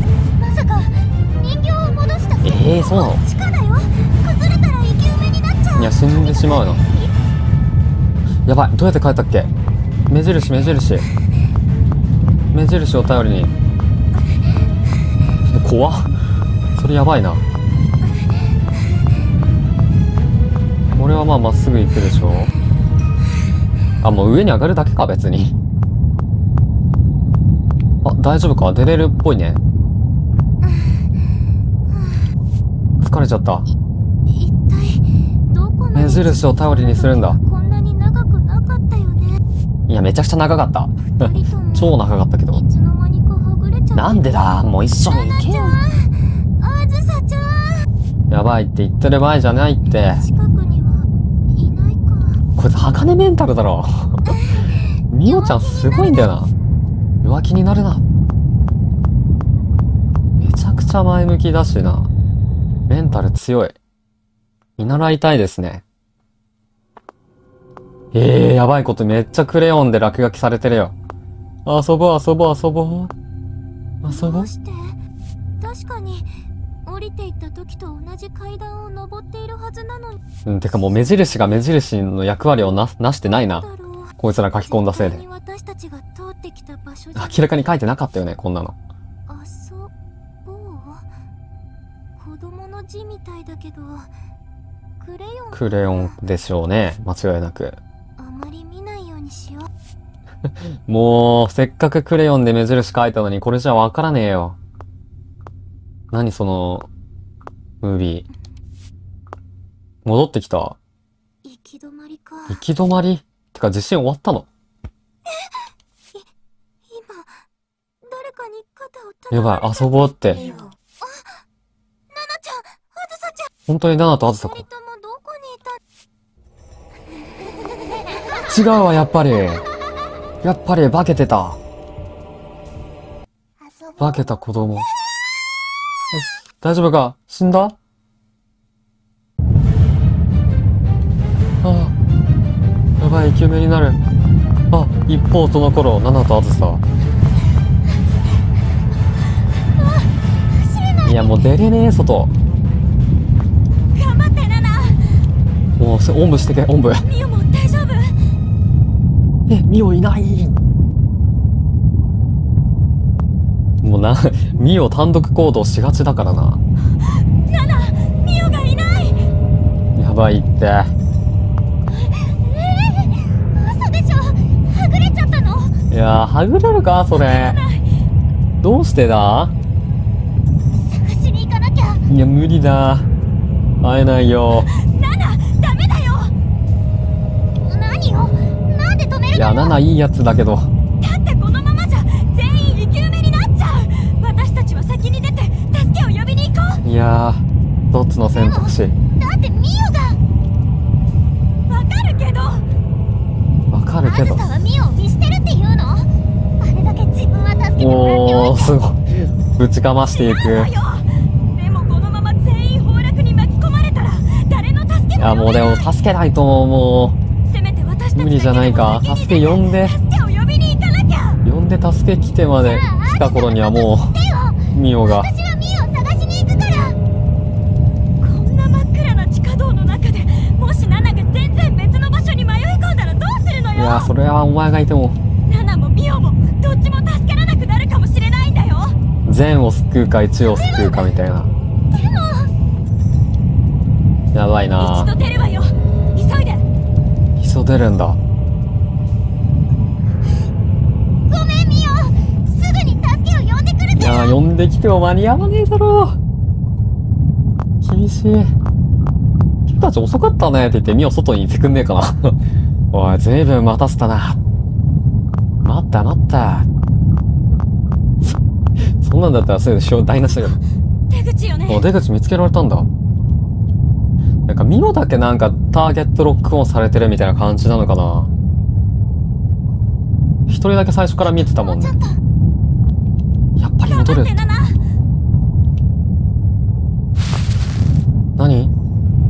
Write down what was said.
まさか人形を戻したええー、そうなの？地下だよ崩れたら生き埋めになっちゃういや、死んでしまうの。やばい、どうやって帰ったっけ？目印、目印。目印を頼りに。怖っ。それやばいな。これはまあまっすぐ行くでしょあ、もう上に上がるだけか、別に。あ、大丈夫か？出れるっぽいね。疲れちゃった。目印を頼りにするんだこんなに長くなかったよねいや、めちゃくちゃ長かった。超長かったけどなんでだ？もう一緒に行けよ。やばいって言ってる場合じゃないって。こいつ鋼メンタルだろ。みおちゃんすごいんだよな。弱気になるな。めちゃくちゃ前向きだしな。メンタル強い。見習いたいですね。ええー、やばいことめっちゃクレヨンで落書きされてるよ。遊ぼう遊ぼう遊ぼう。遊ぼうして？確かに降りていった時と同じ階段を登っているはずなのにうん、てかもう目印が目印の役割をな、なしてないな。こいつら書き込んだせいで絶対。に私たちが通ってきた場所じゃ明らかに書いてなかったよね、こんなの。遊ぼう子供の字みたいだけどクレヨンクレヨンでしょうね。間違いなく。もう、せっかくクレヨンで目印書いたのに、これじゃわからねえよ。何その、ムービー。戻ってきた。行き止まりか行き止まり？てか、地震終わったの？今誰かに肩を叩やばい、遊ぼうって。ナナちゃんあずさちゃん本当にナナとアズサか 違うわ、やっぱり。やっぱり化けてた。化けた子供。よし大丈夫か？死んだ？ああ。やばい、生き埋めになる。あ、一方その頃、ナナとアズサ。いや、もう出れねえ、外。頑張ってナナもう、せおんぶしてけ、おんぶ。え、ミオいないもうな、ミオ単独行動しがちだからな。ナナミオがいないやばいって。嘘でしょはぐれちゃったの？いやー、はぐれるかそれ。どうしてだ？探しに行かなきゃいや、無理だ。会えないよ。いや、ナナいいやつだけど。だってこのままじゃ全員生き埋めになっちゃう私たちは先に出て助けを呼びに行こいやー、どっちの選択肢？だってミオがうわかるけどわかるけどあず。さはミオを見捨てるって言うの？あれだけ自分は助けておおすごい。ぶちかましていく。だよでもこのまま全員崩落に巻き込まれたら誰の助けもいや、もうでも、助けないともせ無理じゃないか？助け呼んで。呼んで助け来てまで来た頃にはもうミオが。いやそれはお前がいても。ナナもミオもどっちも助からなくなるかもしれないんだよ。善を救うか一を救うかみたいな。やばいな。出るんだ。ごめんミオすぐに助けを呼んでくるいやー、呼んできても間に合わねえだろ厳しい。君たち遅かったねって言って、ミオ外にいてくんねえかな。おい、ずいぶん待たせたな。待った待った。そそんなんだったらすぐしよう台無しだけど。出口よねお、出口見つけられたんだ。なんか、ミオだけなんかターゲットロックオンされてるみたいな感じなのかな？一人だけ最初から見えてたもんね。やっぱり戻る。何？